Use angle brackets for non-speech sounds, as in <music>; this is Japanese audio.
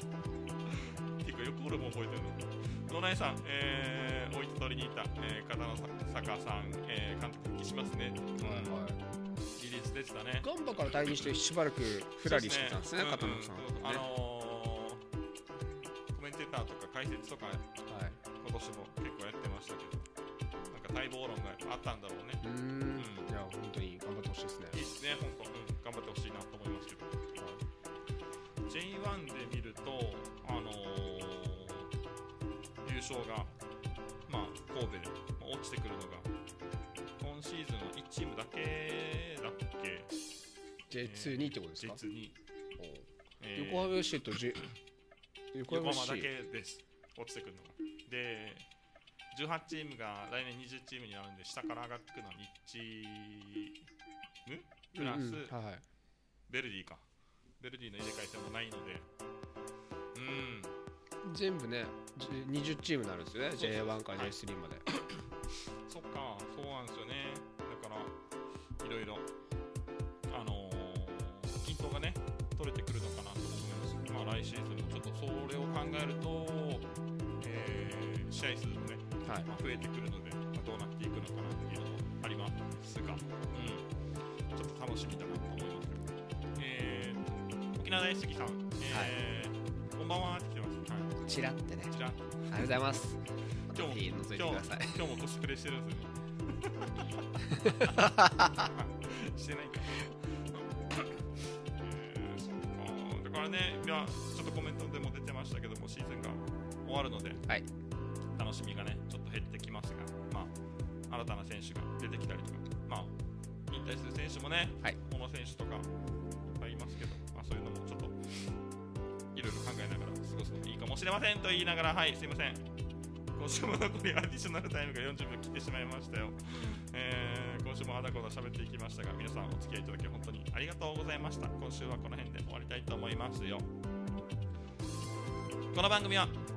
っていうかよく俺も覚えてるの。野内さん、えー、お取りにいた、えー、片野坂さん、えー、監督復帰しますね、リリースでしたね。ガンバから退任してしばらくフラリーしてたんですね、そう片野さん。うんうんあのー、コメンテーターとか解説とかはい。今年も結構やってましたけどなんか待望論があったんだろうね。うーん。いや、本当に頑張ってほしいですね。いい。っすね本当、うん、頑張ってほしいなと思いますけど、J1 で見るとあのー、優勝がで、まあ、落ちてくるのが今シーズンは1チームだけだっけ？J2 にってことですか？J2 に、えー横浜 FC と J、<coughs> 横浜横浜だ。けです。落ちてくるのが。で18チームが来年20チームになるんで下から上がってくるのは2チーム？プラス、うん。うんはいはい。ベルディか。ベルディの入れ替え戦もないので。うん。全部ね、じ20チームになるんですよね、そうそう J1 から J3 まで。来シーズンもちょっとそれを考えると、えー試合数もねはい。まあ、増えてくるので、まあ、どうなっていくのかなっていうのもありますが、うん、ちょっと楽しみだなと思いますけど、えー、沖縄大好きさん、えーこんばんはって来てます。はい、チラってね。ありがとうございます。今日ぜひ覗いてく今ださい。日今日もコスプレしてるんですよね。<laughs> <laughs> してないか。か。らね、いや、ちょっとコメントでも出てましたけども、シーズンが終わるので、はい。楽しみがね、ちょっと減ってきますが、まあ、新たな選手が出てきたりとか、まあ、引退する選手もね、はい。小野選手とかいっぱいいますけど、まあ、そういうのもちょっといろいろ考えながら過ごすのもいいかもしれませんと言いながらはいすいません。今週も残りアディショナルタイムが40分切ってしまいましたよ、えー、今週もあだこだ喋っていきましたが皆さんお付き合いいただき本当にありがとうございました。今週はこの辺でりたいと思いますよ。この番組は